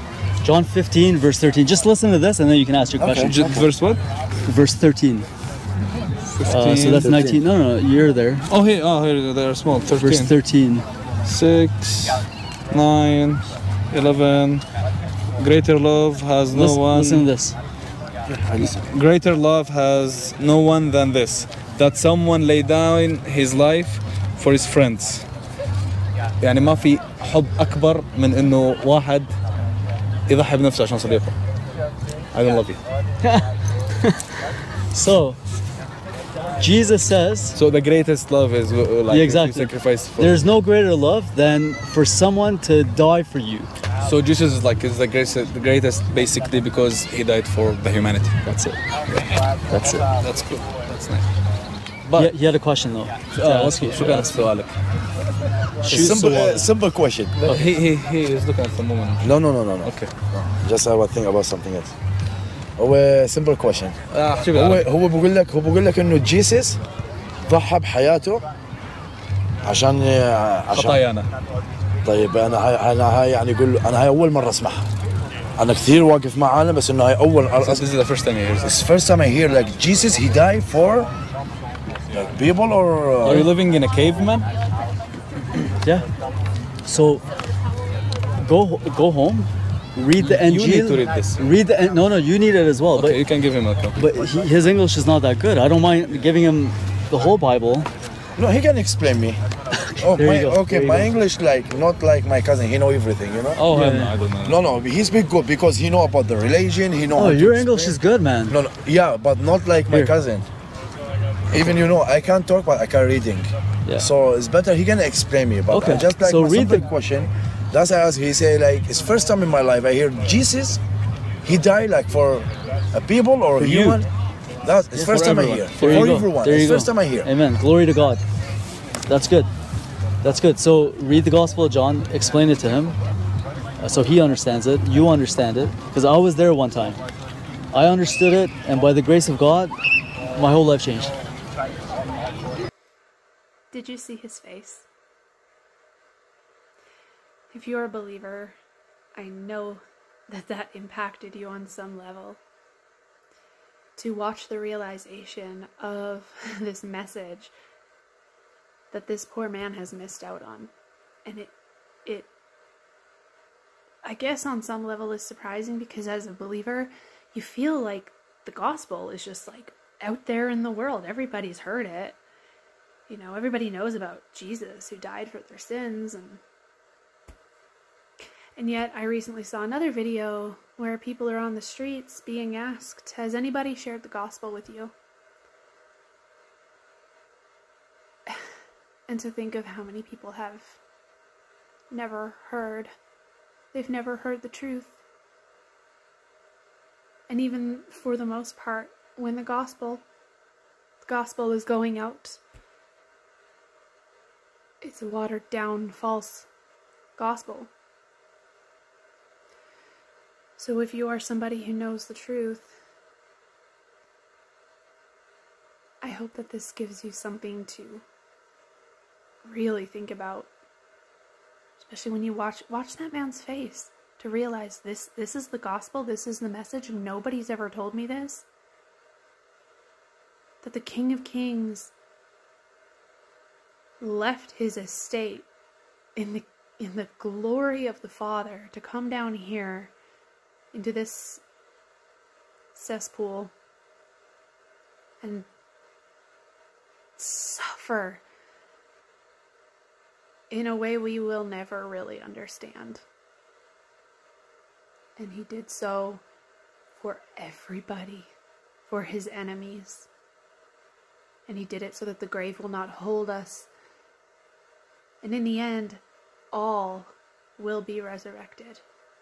John 15, verse 13. Just listen to this and then you can ask your Okay. question. J- Verse what? Verse 13. 15. Uh, so that's 19. No, no, no, you're there. Oh, here, oh, here, they are small. 13. Verse 13. 6, 9, 11. Greater love has no listen, one. listen to this greater love has no one than this that someone lay down his life for his friends. يعني ما في حب اكبر من انه واحد يضحي بنفسه عشان صديقه. I don't love you. So Jesus says. So the greatest love is uh, like exactly. sacrifice. For There's no greater love than for someone to die for you. So Jesus is like is the greatest, the greatest basically because he died for the humanity. That's it. That's it. That's cool. That's nice. But yeah, he had a question though. Uh, what's شو سؤالك؟ Simple, uh, simple question. he, he, he is looking at the moment. No, no, no, no, no. Okay. Just have a think about something else. هو simple question. آه، احكي هو. هو بقول لك هو بقول لك إنه جيسس ضحى بحياته عشان عشان خطايانا. طيب أنا هاي أنا هاي يعني يقول أنا هاي أول مرة أسمعها أنا كثير واقف مع عالم بس إنه هاي اول So this is the first time he hears this. First time I hear like Jesus he died for like people or uh, Are you living in a cave, man? Yeah. So, go go home, read the You need to read this. Read the no, no, you need it as well. Okay, you can give him a copy. But but he, his English is not that good. I don't mind giving him the whole Bible. no he can explain me oh my, okay there my go. English like not like my cousin he know everything you know Oh, Yeah, hell no, yeah. I don't know. no no he speak good because he know about the religion he know Oh, your English is good, man. no no yeah but not like my cousin even you know I can't talk but I can reading Yeah. so it's better he can explain me but Okay, I just like so read the- question that's how he say like it's first time in my life I hear Jesus he died like for a people or For you. human that's it's Yeah, first time everyone. I hear There for you go. everyone There it's you go. first time I hear Amen. Glory to God. That's good. That's good. So read the Gospel of John, explain it to him, uh, so he understands it. You understand it, because I was there one time. I understood it, and by the grace of God, my whole life changed. Did you see his face? If you're a believer, I know that that impacted you on some level. To watch the realization of this message that this poor man has missed out on. And it, it, I guess on some level is surprising because as a believer, you feel like the gospel is just like out there in the world. Everybody's heard it you know, everybody knows about Jesus who died for their sins and and yet I recently saw another video where people are on the streets being asked, "Has anybody shared the gospel with you?" And to think of how many people have never heard. They've never heard the truth. And even for the most part, when the gospel the gospel is going out it's a watered down false gospel. So if you are somebody who knows the truth, I hope that this gives you something to really think about. Especially when you watch watch that man's face to realize this this is the gospel, this is the message, nobody's ever told me this. That the King of Kings left his estate in the in the glory of the Father to come down here into this cesspool and suffer in a way we will never really understand. And he did so for everybody, for his enemies. And he did it so that the grave will not hold us and in the end, all will be resurrected.